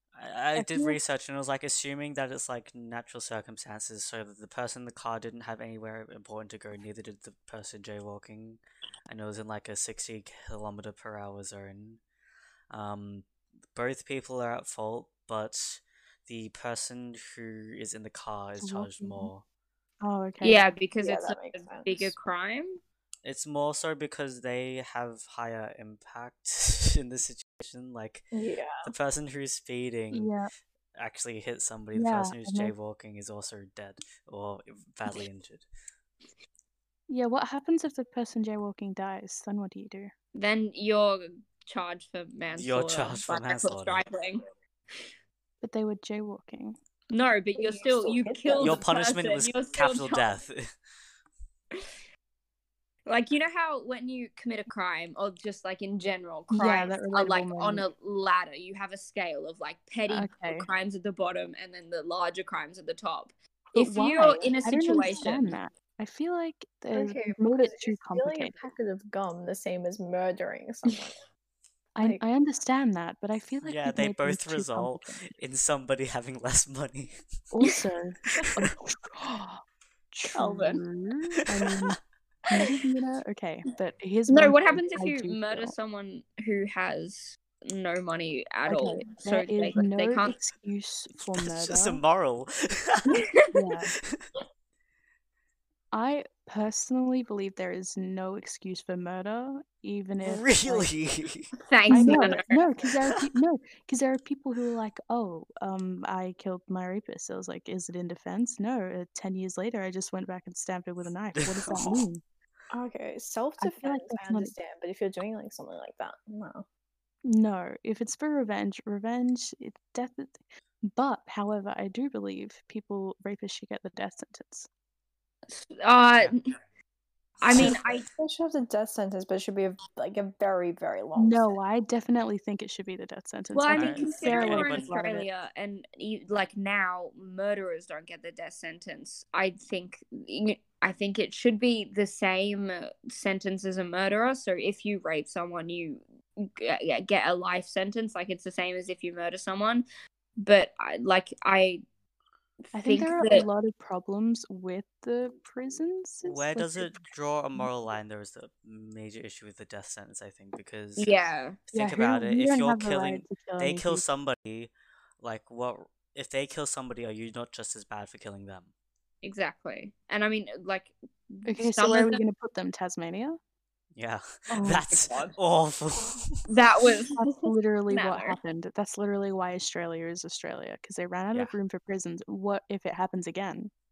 I, I I did feel- research and it was like assuming that it's like natural circumstances, so that the person in the car didn't have anywhere important to go, neither did the person jaywalking, and it was in like a sixty kilometer per hour zone. Um, both people are at fault, but the person who is in the car is charged Jaywalking. more. oh okay. yeah because Yeah, it's that a makes sense. bigger crime It's more so because they have higher impact in this situation. Like Yeah. the person who's speeding Yeah. actually hit somebody, the Yeah, person who's and then- jaywalking is also dead or badly injured. Yeah, what happens if the person jaywalking dies? Then what do you do? then you're charged for manslaughter charged for by reckless manslaughter. driving. But they were jaywalking. No, but But you're you still still you hit them. killed Your the punishment person, was you're still capital charged. death. Like you know how when you commit a crime or just like in general Yeah, crimes that are relatable like on a ladder. You have a scale of like petty Okay. crimes at the bottom and then the larger crimes at the top. But if why? you're in a I don't understand situation, that. I feel like there's Okay, made it because too is Stealing complicated. a packet of gum the same as murdering someone. I, like- I understand that, but I feel like yeah, they've they made things both too result complicated. in somebody having less money. Also, Calvin. Calvin. I mean, maybe, you know, okay, but here's no. one What thing happens if I you do murder feel. someone who has no money at Okay, all? So there is they, no they can't. excuse for That's murder. just immoral. Yeah. I personally believe there is no excuse for murder, even if like, Really? Thanks, I know, Nana. no, because there are pe- no, 'cause there are people who are like, "Oh, um, I killed my rapist." I was like, "Is it in defense?" No. Uh, Ten years later, I just went back and stabbed her with a knife. What does that mean? Okay, self feel like defense, I, that's not- understand, but if you're doing like something like that, no. No. If it's for revenge, revenge, it death. But however, I do believe people rapists should get the death sentence. Uh, I mean, I They should have the death sentence, but it should be a, like a very, very long. No, I definitely think it should be the death sentence. well, I mean, Alright. considering Fair we're in one. Australia and e- like now murderers don't get the death sentence, I think I think it should be the same uh, sentence as a murderer. So if you rape someone, you g- uh, get a life sentence. Like it's the same as if you murder someone. But I, like I, I think, there are that a lot of problems with the prisons. Where like, does the- it draw a moral line? There is a major issue with the death sentence, I think, because yeah. Yeah, think who- about it. you If don't you're have the right killing, to kill they any kill people. somebody, like what? If they kill somebody, are you not just as bad for killing them? Exactly. And I mean, like, Okay, so some where of are we them- going to put them? Tasmania? Yeah, Oh my that's God. awful. that was That's literally No. what happened. That's literally why Australia is Australia because they ran out Yeah. of room for prisons. What if it happens again?